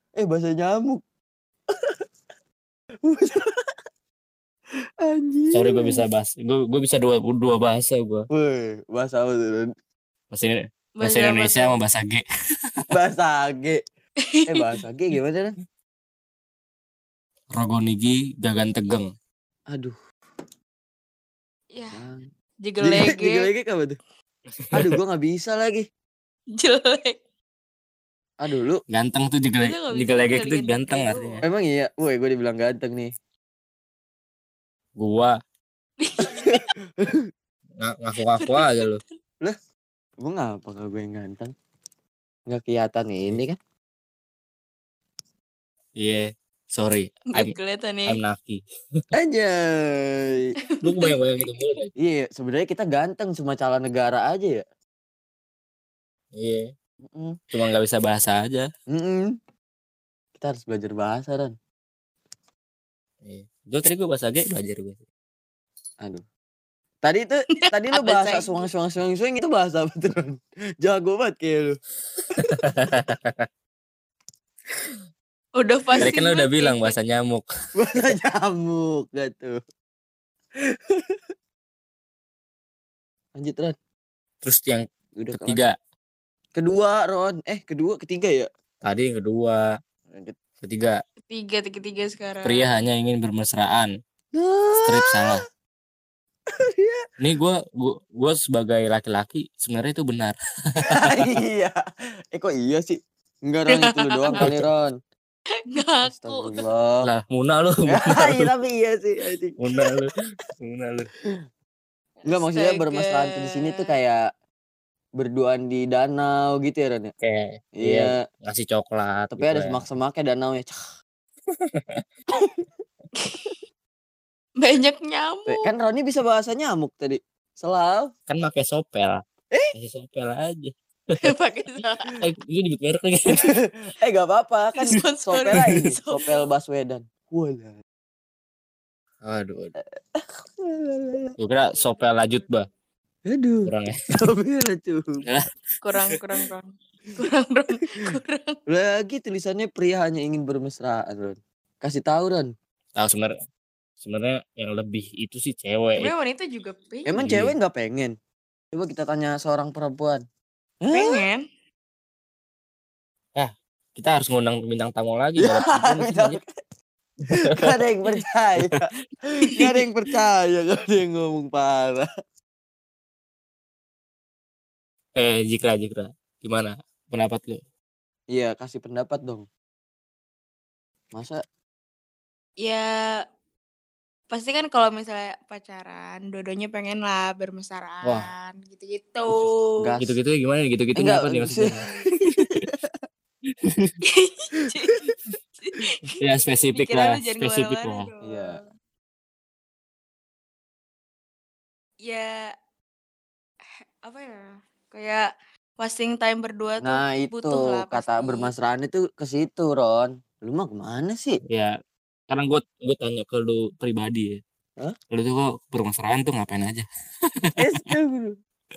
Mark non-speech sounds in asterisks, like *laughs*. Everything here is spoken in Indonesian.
Eh, bahasa nyamuk. anjing. sorry gue bisa bahas gue gue bisa dua dua bahasa gue Woi, bahasa apa tuh? Ron? bahasa, Indo- bahasa Indonesia sama bahasa G Bahasa G. Eh, bahasa G gimana, Ron? Rogonigi Gagan Tegeng Aduh. Ya, Bang. jelege, Digelege apa tuh? Aduh, gua nggak bisa lagi. jelek. Aduh, lu ganteng tuh Itu nggak digelek bisa digelegek dari itu Gagan ganteng Tegeng. artinya emang iya, woi gue dibilang *laughs* ganteng nih. gua Nga- ngaku-ngaku aja lu Gue ngapa gak gue yang ganteng? Gak kelihatan ini kan? iya sorry I'm, kelihatan ya. nih. I'm Naki Anjay. lu kebayang-bayang gitu mulu deh Iya, sebenarnya kita ganteng cuma calon negara aja ya. iya Mm-mm. cuma nggak bisa bahasa aja Mm-mm. Kita harus belajar bahasa Ran. Iya. Gue tadi gue bahasa gay belajar gue. Aduh. Tadi *laughs* itu tadi lu Apa, bahasa Ceng? suang suang suang suang itu bahasa apa tuh? Ran? Jago banget kayak lu. *laughs* Udah pasti. Tadi kan lo udah banget bilang ya. bahasa nyamuk. Bahasa nyamuk gitu. *laughs* Lanjut Ran. Terus yang Udah kelar. ketiga, Kedua Ron. Eh kedua ketiga ya. tadi yang kedua, Lanjut. ketiga, Tiga, tiga sekarang. pria hanya ingin bermesraan. Ah, Strip salah. Iya. Nih gua gua, gua sebagai laki-laki sebenarnya itu benar. *laughs* iya. Eh kok iya sih? Enggak Ron itu lu doang kali Ron. Ngaku. Astagfirullah. Lah, muna lu, muna *laughs* Iya, lu. tapi iya sih. anjing. Muna lu. Muna lu. Enggak maksudnya bermesraan tuh di sini tuh kayak berduaan di danau gitu ya Ron ya. Kayak Iya. ngasih coklat. Tapi gitu ada ya. semak-semaknya danau ya. Cah, Banyak nyamuk. Kan Roni bisa bahasa nyamuk tadi. Selalu. Kan pakai sopel. Eh? Kasih sopel aja. *laughs* Pakai salah. Eh, ini di merek lagi. *laughs* *laughs* Eh gak apa-apa kan Disponsori. sopel aja ini. Sopel. Sopel Baswedan. Walah. Aduh, aduh. Gua kira sopel lanjut, Bah. Aduh. Kurang ya. Sopel tuh. Kurang, kurang, kurang. Kurang, kurang, kurang. Lagi tulisannya pria hanya ingin bermesraan Ron. Kasih tahu Ron. Tahu sebenarnya sebenarnya yang lebih itu sih cewek. gitu. Tapi wanita juga pengen. Emang Iya. cewek nggak pengen? Coba kita tanya seorang perempuan. Hah? Pengen. kita harus ngundang bintang *laughs* tamu lagi Ya, kalau gitu bintang- nanti aja. Gak ada yang percaya. Gak ada yang percaya. Gak ada yang ngomong parah. eh Jikra Jikra gimana pendapat lu Iya kasih pendapat dong. Masa Ya pasti kan kalau misalnya pacaran, dua-duanya pengen lah bermesraan gitu-gitu. *laughs* Gas. gitu gitu gimana gitu gitu Enggak, apa sih *laughs* maksudnya *laughs* ya spesifik Pikiran lah lu jangan spesifik kemana-mana lah dong. Iya. Ya apa ya? Kayak wasting time berdua tuh. Nah itu butuh lah kata pasti. bermesraan itu ke situ Ron. Lu mah kemana *laughs* sih? ya karena gue gue tanya ke lu pribadi ya Hah? lu tuh kok bermesraan tuh ngapain aja